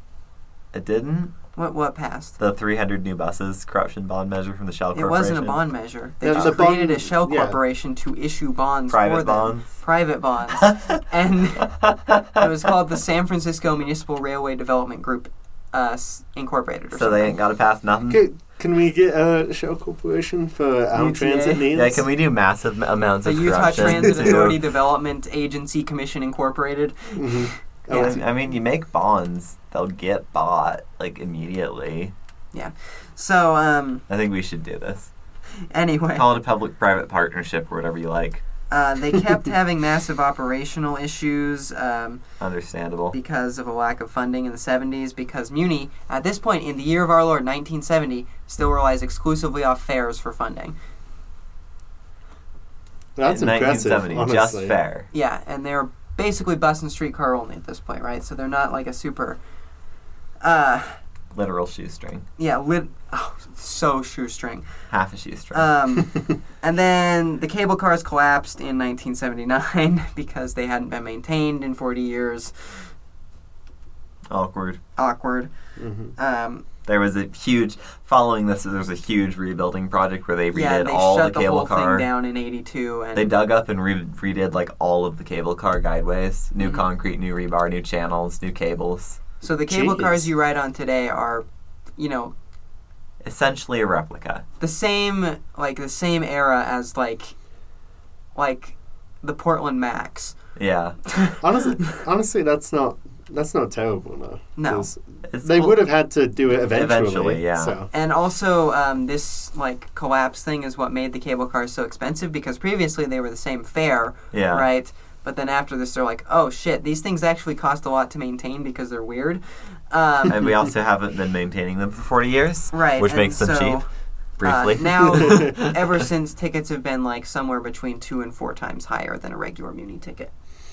It didn't. What what passed? The 300 new buses corruption bond measure from the Shell It Corporation. was't a bond measure. They Yeah, just the bond- created a shell yeah. corporation to issue bonds for Private them. bonds. Private bonds. and it was called the San Francisco Municipal Railway Development Group uh, s- Incorporated or So something. they ain't got to pass nothing. Okay, can we get a shell corporation for our UTA? transit needs? Yeah, can we do massive m- amounts the of Utah corruption? Transit to- Authority Development Agency Commission Incorporated. Mhm. I Yeah. mean- I mean, you make bonds, they'll get bought like immediately. So um, I think we should do this. anyway, Call it a public-private partnership or whatever you like. uh, they kept having massive operational issues. Um, Understandable. because of a lack of funding in the 70s because muni at this point in the year of our lord 1970 still relies exclusively off fares for funding That's In impressive. 1970, honestly. just fair. yeah and they're basically bus and streetcar only at this point right so they're not like a super uh Literal shoestring, yeah lit oh, so shoestring half a shoestring. um and then the cable cars collapsed in 1979 because they hadn't been maintained in 40 years Awkward. awkward Mhm. um There was a huge following this. There was a huge rebuilding project where they redid yeah they all shut the the, cable whole car. thing down in 82 and They dug up and re- redid like all of the cable car guideways. New Mhm. concrete, new rebar, new channels, new cables. So the cable Jeez. cars you ride on today are, you know, Essentially a replica. the same like the same era as like, like, the Portland Max. Yeah. Honestly, honestly, that's not that's not terrible, no. No. 'Cause It's- They well, would have had to do it eventually. Eventually, yeah. So. And also, um, this like collapse thing is what made the cable cars so expensive because previously they were the same fare, Yeah. right? But then after this, they're like, oh shit, these things actually cost a lot to maintain because they're weird. Um, and we also haven't been maintaining them for 40 years, right, which and makes them so, cheap. uh, Briefly, now, ever since tickets have been like somewhere between two and four times higher than a regular Muni ticket.